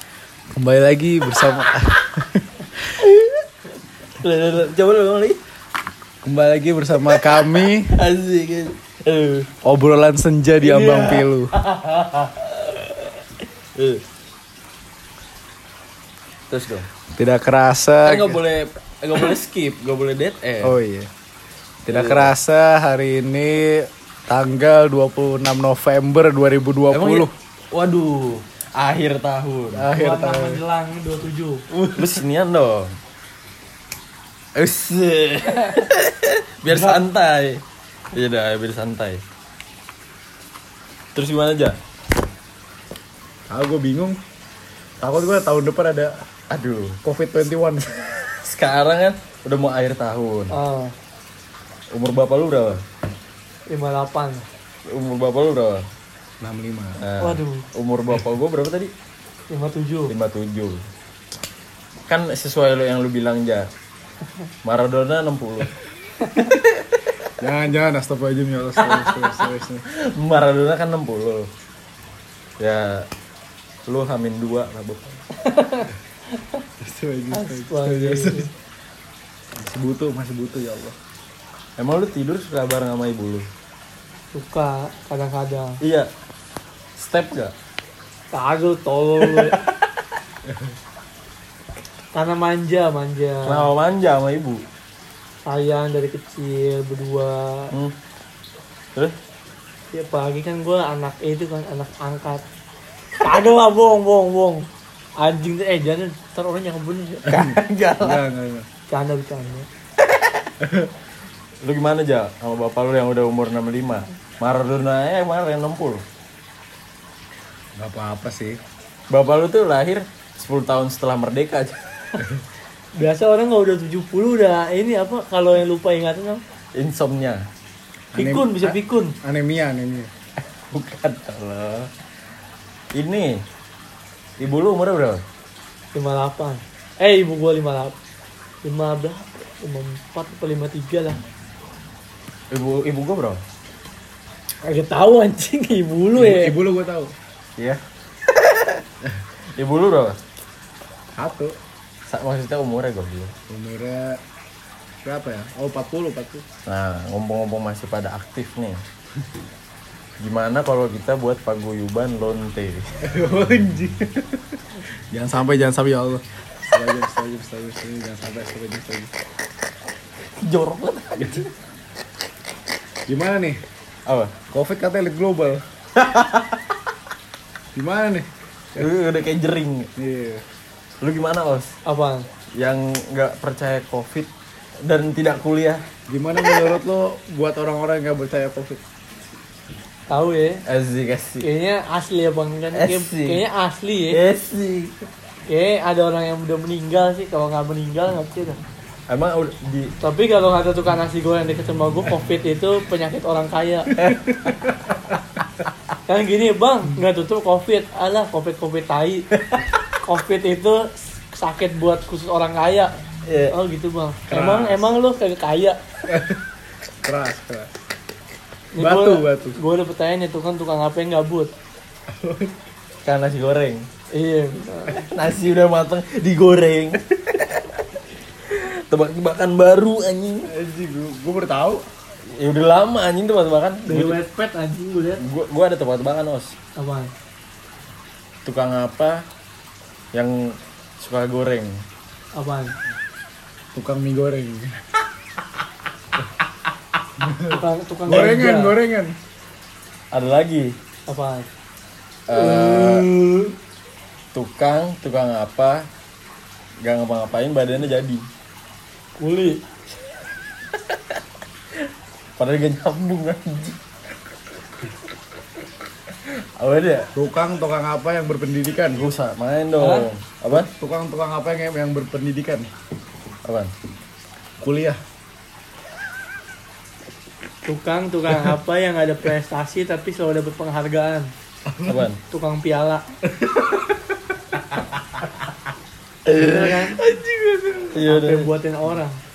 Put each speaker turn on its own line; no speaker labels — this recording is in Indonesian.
Kembali lagi bersama
Coba lu lagi.
Kembali lagi bersama kami
Asik. Aduh.
Obrolan senja di Ambang Pilu
Eh. Terus dong.
Tidak kerasa
Kan nggak boleh nggak boleh skip, nggak boleh dead eh.
Oh iya Tidak kerasa hari ini Tanggal 26 November 2020
Emang ya? Waduh, akhir tahun.
Akhir tahun
menjelang 27
Mesinian dong. Us. biar santai. Iya dah, biar santai. Terus gimana aja?
Ah gue bingung Takut gue tahun depan ada
Aduh,
COVID-21
sekarang kan udah mau akhir tahun.
oh
Umur bapak lu berapa?
58
Umur bapak lu berapa?
65
Nah,
Waduh.
Umur bapak gua berapa tadi?
57
57. Kan sesuai lo yang lu bilang aja. Maradona 60.
Jangan jangan astagfirullahaladzim ya Allah Astagfirullah, astagfirullah.
Maradona kan 60. Ya lu hamin dua lah bapak.
Masih butuh, masih butuh ya Allah
Emang lu tidur suka bareng sama ibu lu?
Suka kadang-kadang
Iya. Step gak?
kagel tolol lu. karena manja manja
Kenapa manja sama ibu?
sayang dari kecil berdua
Hmm. Terus?
ya pagi kan gue anak itu kan anak angkat kagel lah bohong bohong bohong anjing tuh eh jangan ntar orang yang bunuh
Kagak.
Enggak, enggak
canda bercanda
Lu gimana aja sama bapak lu yang udah umur 65? Maradona ya kemarin 60.
Gak apa-apa sih
Bapak lu tuh lahir 10 tahun setelah merdeka aja.
biasa orang nggak udah 70 udah ini apa kalau yang lupa ingatan
Insomnia.
pikun bisa pikun
Anemia, anemia
Bukan kalau. Ini. Ibu lu umurnya berapa?
58 eh ibu gua 58 lima berapa 54 atau 53 lah
Ibu ibu gua berapa?
Kagak tahu anjing ibu lu ya.
Ibu lu gue tahu
Iya. ibu lu berapa?
Satu
Sa- Maksudnya umurnya gue bilang.
Umurnya berapa ya? Oh 40, 40
Nah, ngomong-ngomong masih pada aktif nih. Gimana kalau kita buat paguyuban lonte?
Anjing. jangan sampai, jangan sampai ya Allah. Astagfirullah, astagfirullah, astagfirullah, jangan sampai, astagfirullah, astagfirullah.
Jorok banget.
Gimana nih?
Apa?
Covid katanya elit global. Gimana nih?
Lu udah kayak jering.
Iya.
Lu gimana, Os?
Apaan?
Yang nggak percaya covid dan tidak kuliah?
Gimana menurut lo buat orang-orang yang gak percaya Covid?
Tahu ya.
Asik, asik.
Kayaknya asli ya bang kan? Kayaknya asli ya.
Asik.
Kayaknya ada orang yang udah meninggal sih. Kalau nggak meninggal nggak percaya.
Emang udah di
Tapi kalau kata tukang nasi goreng deket sama gue, covid itu penyakit orang kaya. kan gini bang, nggak tutup covid, alah covid covid tai. Covid itu sakit buat khusus orang kaya.
Iya.
Oh gitu bang. Emang emang lu kagak kaya?
Keras, keras.
Ini
Batu,
gua,
batu.
Gue udah pertanyaan itu kan tukang apa yang gabut.
kan nasi goreng.
Iya.
Nasi udah mateng digoreng. Tebak-tebakan baru anjing.
Anjing, gue, gue baru tahu.
Ya udah lama anjing tebak-tebakan.
Dari wet pet anjing gue liat.
Gua, gua ada tebak-tebakan, Os.
Apaan?
Tukang apa yang suka goreng?
Apaan?
Tukang mie goreng.
Tukang tukang
Gorengan,
ganja.
gorengan.
Ada lagi.
Apaan?
Eh, tukang, tukang apa? Gak ngapa-ngapain badannya jadi.
Kuli.
Padahal gak nyambung anjing. Apa dia?
Tukang, tukang apa yang berpendidikan?
Gak usah main dong. Apa?
Tukang, tukang apa yang yang berpendidikan?
Apa?
Kuliah.
Tukang tukang apa yang ada prestasi tapi selalu dapat penghargaan.
Apa?
Tukang piala. Bener kan?
Iya
Apa
udah.
buatin orang.